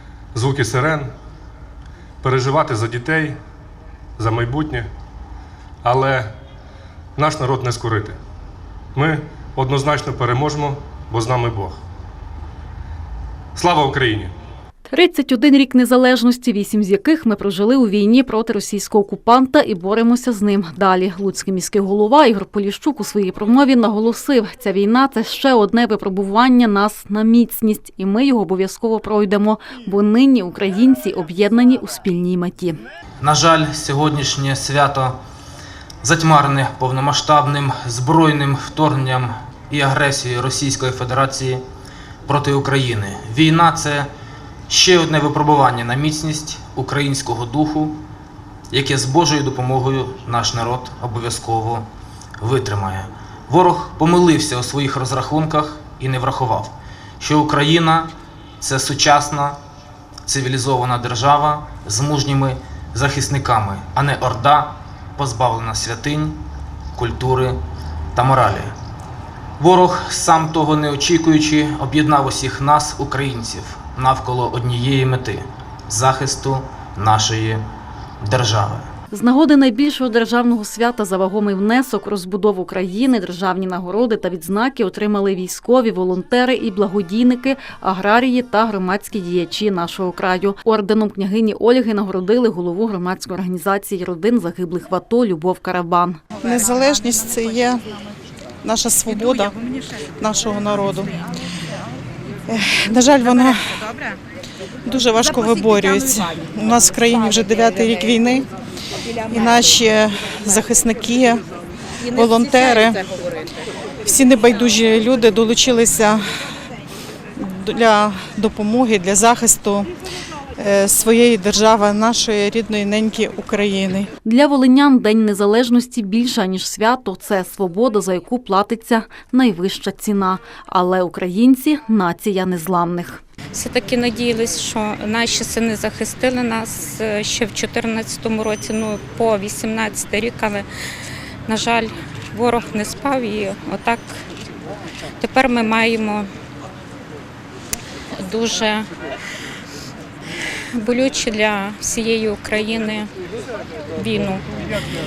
звуки сирен, переживати за дітей, за майбутнє. Але наш народ не скорити. Ми однозначно переможемо, бо з нами Бог. Слава Україні! 31 рік незалежності, вісім з яких ми прожили у війні проти російського окупанта і боремося з ним. Далі Луцький міський голова Ігор Поліщук у своїй промові наголосив, ця війна це ще одне випробування нас на міцність, і ми його обов'язково пройдемо, бо нині українці об'єднані у спільній меті. На жаль, сьогоднішнє свято затьмарене повномасштабним збройним вторгненням і агресією Російської Федерації проти України. Війна це ще одне випробування на міцність українського духу, яке з Божою допомогою наш народ обов'язково витримає. Ворог помилився у своїх розрахунках і не врахував, що Україна це сучасна цивілізована держава з мужніми захисниками, а не орда, позбавлена святинь, культури та моралі. Ворог, сам того не очікуючи, об'єднав усіх нас, українців, навколо однієї мети захисту нашої держави. З нагоди найбільшого державного свята за вагомий внесок розбудову країни, державні нагороди та відзнаки отримали військові, волонтери і благодійники, аграрії та громадські діячі нашого краю. Орденом княгині Ольги нагородили голову громадської організації родин загиблих в АТО Любов Карабан. Незалежність це є наша свобода нашого народу. На жаль, вона дуже важко виборюється. У нас в країні вже дев'ятий рік війни, і наші захисники, волонтери, всі небайдужі люди долучилися для допомоги, для захисту своєї держави, нашої рідної неньки України. Для волинян День Незалежності більше ніж свято. Це свобода, за яку платиться найвища ціна. Але українці нація незламних. Все-таки надіялись, що наші сини захистили нас е, ще в 2014 році, ну по 18 рік, але, на жаль, ворог не спав і отак тепер ми маємо дуже болюче для всієї України війну,